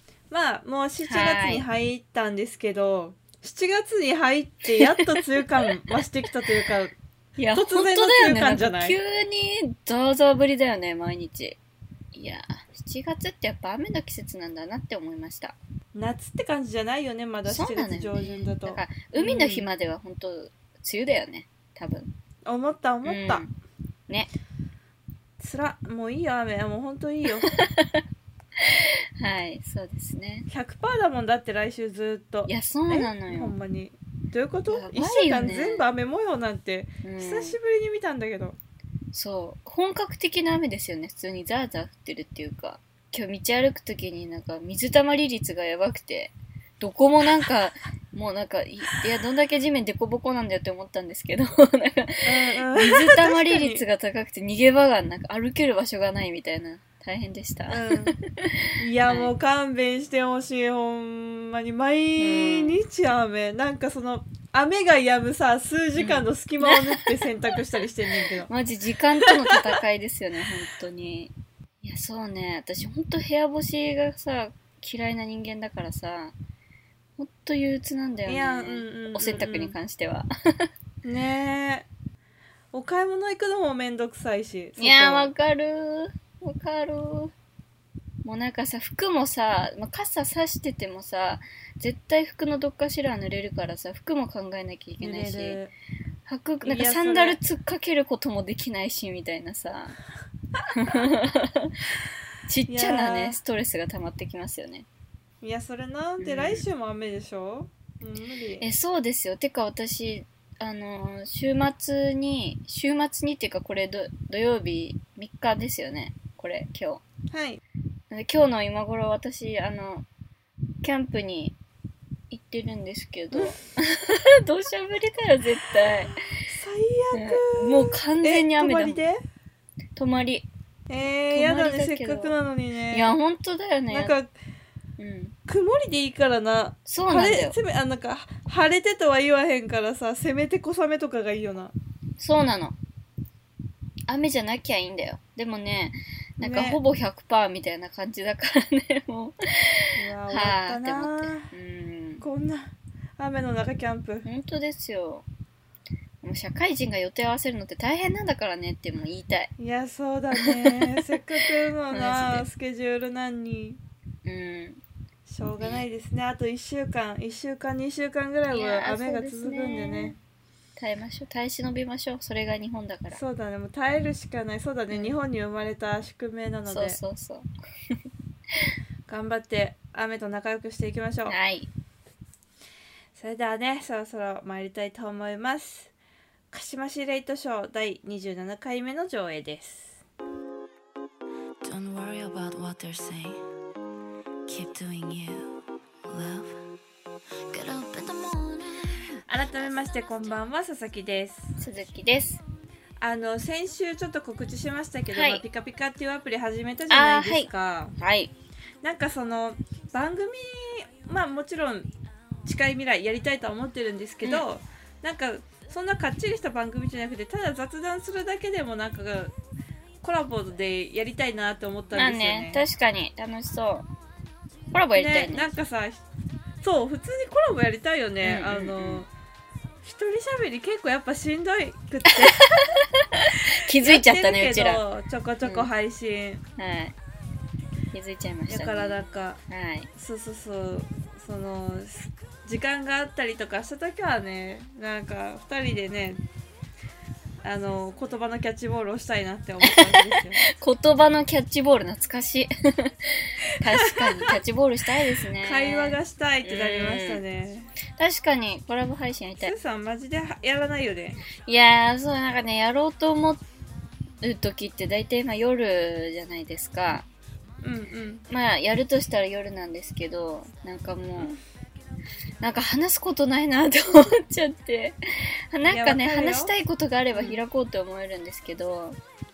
まあもう7月に入ったんですけど7月に入ってやっと梅雨感増してきたというか いや、突本然の当だよ中間ね。なじゃんなかい急に上々ぶりだよね、毎日。いや、7月ってやっぱ雨の季節なんだなって思いました。夏って感じじゃないよねまだそ7うなの月よね上旬だとだから、海の日までは本当、梅雨だよね、多分。思った思った、うんつらもういいよ雨もうほんといいよはい、そうですね。 100%だもんだって来週ずっといや、そうなのえほよ。んまにどういうこと、やばい一よね週間全部雨模様なんてうん久しぶりに見たんだけど、そう。本格的な雨ですよね。普通にザーザー降ってるっていうか。今日道歩くときになんか水たまり率がやばくて、どこもな んか、もうなんか、いいや、どんだけ地面でこぼこなんだよって思ったんですけど、 なんか、うんうん水たまり率 が高くて逃げ場がなんか歩ける場所がないみたいな大変でした、うんいやはいもう勘弁してほしいほんまに毎日雨、なんかその雨が止むさ数時間の隙間を縫って洗濯したりしてんねんけどマジ時間との戦いです よね本当にいやそうね私本当部屋干しがさ嫌いな人間だからさ本当憂鬱なんだよいねやうんうん、うん、お洗濯に関しては、ねえお買い物行くのもめんどくさいしいや外わかるわかるもうなんかさ服もさ、まあ、傘さしててもさ絶対服のどっかしら濡れるからさ服も考えなきゃいけない濡しれる履くいなやんかサンダル突っかけることもできないしみたい なさちっちゃないやねーストレスが溜まってきますよねいやそれなんで、うん来週も雨でしょ、うん、無理えそうですよてか私あのー週末に週末にっていうかこれど土曜日3日ですよねこれ今はい日で今日の今頃私あのキャンプに行ってるんですけど 土砂降りだよ絶対、最うんもう完悪全に雨だえ泊まもりんで泊まりえー、やだ泊ねまりせだっけどかくなのにねいや本当だよねなんかうん、曇りでいいからなそうなん晴だれよせめあなんか晴れてとは言わへんからさせめて小雨とかがいいよなそうなの雨じゃなきゃいいんだよでもねなんかねほぼ100%みたいな感じだからね もうわう終わったはあって思なってうんこんな雨の中キャンプ本当ですよもう社会人が予定合わせるのって大変なんだからねってもう言いたいいやそうだ ねせっかくのなマジでスケジュールなんにうんしょうがないですねあと1週間1週間2週間ぐらいいやはー雨がそう続でくすんでねね耐えましょう耐え忍びましょうそれが日本だからそうだねもう耐えるしかないそうだね、うん日本に生まれた宿命なのそうでそうそう頑張って雨と仲良くしていきましょうはいそれではねそろそろ参りたいと思います鹿島市レイトショー第27回目の上映です Don't worry about what they're saying. Keep doing you, love. Get up in the morning. 改めましてこんばんは佐々木です鈴木ですあの先週ちょっと告知しましたけど、はいまあピカピカっていうアプリ始めたじゃないですか、はいなんかその番組まあもちろん近い未来やりたいとは思ってるんですけど、なんかそんなかっちりした番組じゃなくてただ雑談するだけでもなんかコラボでやりたいなと思ったんまあですよねね。確かに楽しそうコラボやりたいねねなんかさそう普通にコラボやりたいよね、うんうんうんあの一人喋り結構やっぱしんどい くって気づいちゃったやねうてちるけらどちょこちょこ配信、はい。気づいちゃいましだた、ね。からなんかはい。そうそうそうそのす時間があったりとかした時はねなんか2人でねあの言葉のキャッチボールをしたいなって思ったん ですよ言葉のキャッチボール懐かしい。 確かに、キャッチボールしたいですね。会話がしたいってなりましたね確かに、コラボ配信やりスたいー。さんマジではやらないよねいやー、そう、なんかね、やろうと思う時って大体今夜じゃないですか。うんうんまあ、やるとしたら夜なんですけど、なんかもう、なんか話すことないなって思っちゃって。なんかね、いやわかるよ話したいことがあれば開こうって思えるんですけど、